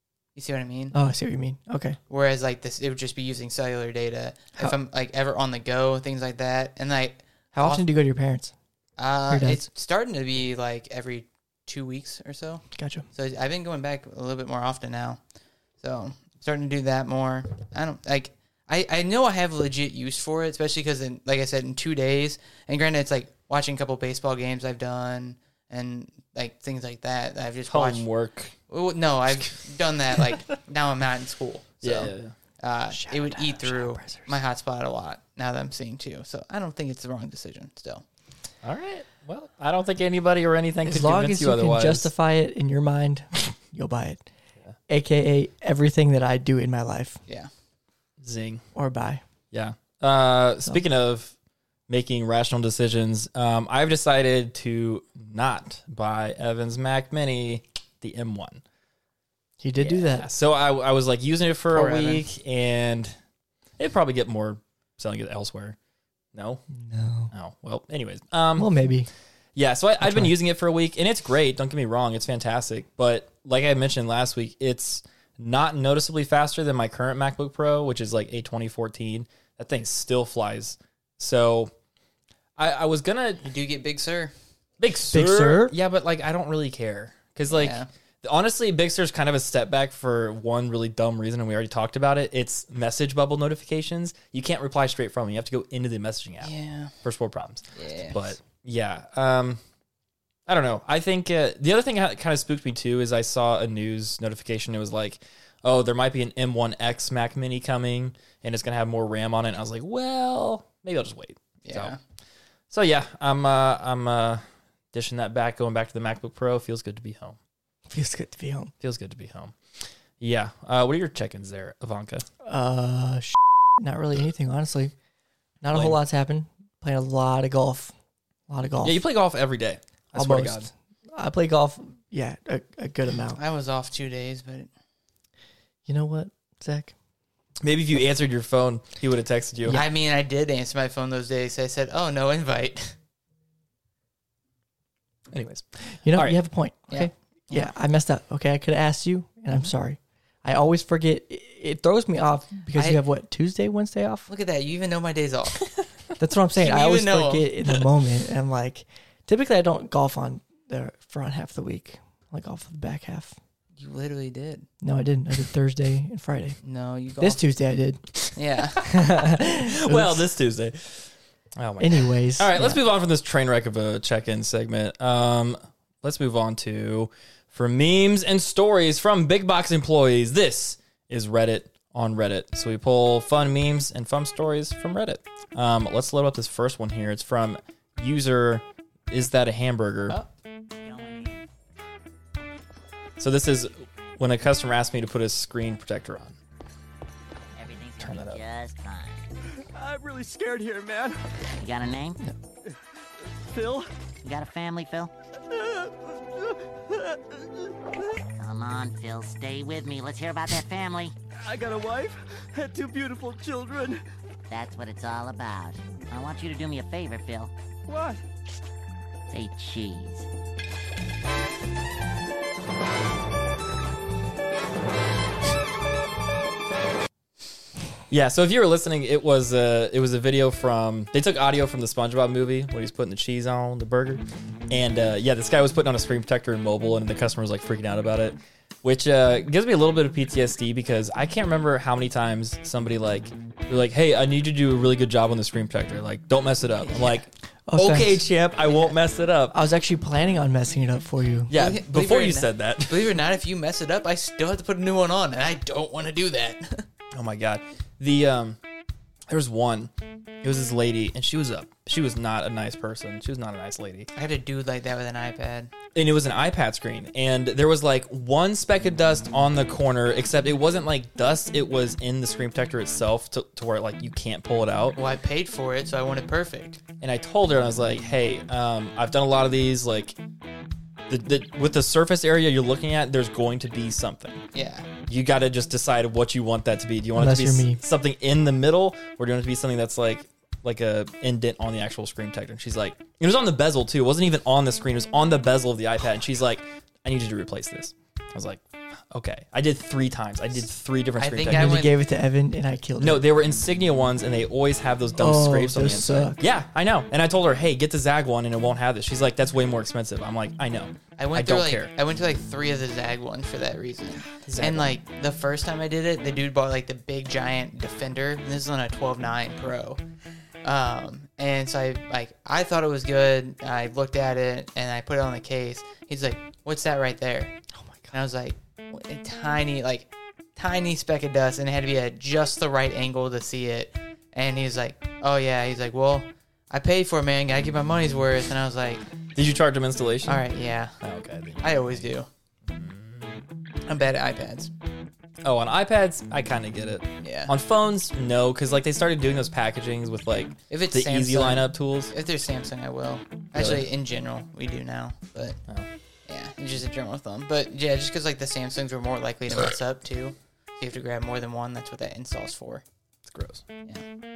You see what I mean? Oh, I see what you mean. Okay. Whereas like this, it would just be using cellular data if I'm like ever on the go, things like that. And like How often do you go to your parents? uh, Your dad's- it's starting to be like every two weeks or so. Gotcha. So I've been going back a little bit more often now. So starting to do that more. I don't like. I, I know I have legit use for it, especially because, like I said, in two days. And granted, it's like watching a couple baseball games I've done and like things like that. that I've just watched. Homework. Well, No, I've done that. Like now I'm not in school, so Yeah, yeah, yeah. Uh, it would eat through Brazzers. my hotspot a lot. Now that I'm seeing too, so I don't think it's the wrong decision. Still, All right. Well, I don't think anybody or anything As could long convince as you, you otherwise. can justify it in your mind, you'll buy it. AKA everything that I do in my life yeah. Zing. or buy. Yeah. Uh, speaking of making rational decisions, um, I've decided to not buy Evans Mac Mini, the M1. You did do that. So I, I was like using it for Poor a Evan. week, and it'd probably get more selling it elsewhere. No. No. Oh well. Anyways. Um. Well, maybe. Yeah, so I, I've been using it for a week, and it's great. Don't get me wrong; it's fantastic. But like I mentioned last week, it's not noticeably faster than my current MacBook Pro, which is like a 2014. That thing still flies. So I, I was gonna You do get big, sir. Big Sur. Sur? Yeah, but like I don't really care because like Yeah. honestly, Big Sur's kind of a step back for one really dumb reason, and we already talked about it. It's message bubble notifications. You can't reply straight from them. You have to go into the messaging app Yeah. first world problems. Yeah. But yeah, um, I don't know. I think uh, the other thing that kind of spooked me too is I saw a news notification. It was like, oh, there might be an M1X Mac Mini coming, and it's gonna have more RAM on it. And I was like, well, maybe I'll just wait. Yeah. So, so yeah, I'm uh, I'm uh, dishing that back, going back to the MacBook Pro. Feels good to be home. Feels good to be home. Feels good to be home. Yeah. Uh, what are your check-ins there, Ivanka? Uh, sh- not really anything, honestly. Not a Lame. whole lot's happened. Playing a lot of golf. A lot of golf. Yeah, you play golf every day. I swear to God. Almost. I play golf, yeah, a, a good amount. I was off two days, but You know what, Zach? Maybe if you answered your phone, he would have texted you. I mean, I did answer my phone those days. I said, "Oh, no invite." Anyways, You know, All right. you have a point. Yeah. Okay. Yeah. I messed up. Okay. I could have asked you, and I'm sorry. I always forget. It, it throws me off because I- you have what Tuesday, Wednesday off. Look at that. You even know my days off. That's what I'm saying. You I even always know. forget in the moment, and like typically I don't golf on the front half of the week. I golf the back half. You literally did. No, I didn't. I did Thursday and Friday. No, you golfed. This Tuesday I did. yeah. well, this Tuesday. Oh my. Anyways. All right, let's move on from this train wreck of a check-in segment. Um, let's move on to for memes and stories from big box employees. This is Reddit on Reddit. So we pull fun memes and fun stories from Reddit. Um, let's load up this first one here. It's from user is that a hamburger? So this is when a customer asked me to put a screen protector on. Everything's gonna be just fine. I'm really scared here, man. You got a name? Phil? You got a family, Phil? Come on, Phil, stay with me. Let's hear about that family. I got a wife and two beautiful children. That's what it's all about. I want you to do me a favor, Phil. What? Say cheese. Yeah, so if you were listening, it was a it was a video from they took audio from the SpongeBob movie when he's putting the cheese on the burger, and uh, yeah, this guy was putting on a screen protector in mobile, and the customer was like freaking out about it, which uh, gives me a little bit of PTSD because I can't remember how many times somebody like they're like, hey, I need you to do a really good job on the screen protector, like don't mess it up. I'm like, Oh, okay, thanks. champ, I won't mess it up. I was actually planning on messing it up for you. Yeah, Believe- believe before it or you not- said that. Believe it or not, if you mess it up, I still have to put a new one on, and I don't want to do that. Oh my god. The um there was one. It was this lady and she was up. She was not a nice person. She was not a nice lady. I had a dude like that with an iPad. And it was an iPad screen and there was like one speck of dust on the corner except it wasn't like dust, it was in the screen protector itself to, to where like you can't pull it out. Well, I paid for it, so I want it perfect. and I told her, and I was like, "Hey, um, I've done a lot of these. Like, the, the with the surface area you're looking at, there's going to be something. Yeah. You got to just decide what you want that to be. Do you want it to Unless be you're s- me. something in the middle, or do you want it to be something that's like like a indent on the actual screen protector?" And she's like, "It was on the bezel too. It wasn't even on the screen. It was on the bezel of the iPad." And she's like, "I need you to replace this." I was like, "Okay." I did three times. I did three different I screen think protectors. I You went- gave it to Evan and I killed No, it. they were insignia ones, and they always have those dumb Oh, scrapes on the those inside. suck. Yeah, I know. And I told her, hey, get the Zag one, and it won't have this. She's like, that's way more expensive. I'm like, I know. I went through don't like care. I went to like three of the Zag ones for that reason. Zag and one. like the first time I did it, the dude bought like the big giant Defender. And this is on a 12.9 Pro. Um, and so I like I thought it was good. I looked at it and I put it on the case. He's like, "What's that right there?" Oh my god! And I was like, "What- "A tiny like tiny speck of dust," and it had to be at just the right angle to see it. And he's like, "Oh yeah." He's like, "Well." I paid for it, man. Gotta get my money's worth. And I was like, Did you charge them installation? all right, yeah. Oh, okay. I didn't. I always do. I'm bad at iPads. Oh, on iPads, I kind of get it. Yeah. On phones, no, because like they started doing those packagings with like If it's the easy Samsung. lineup tools. If there's Samsung, I will. Actually, in general, we do now. But Oh. yeah, it's just a general thumb. But yeah, just because like the Samsungs were more likely to mess up too. So you have to grab more than one. That's what that install's for. It's gross.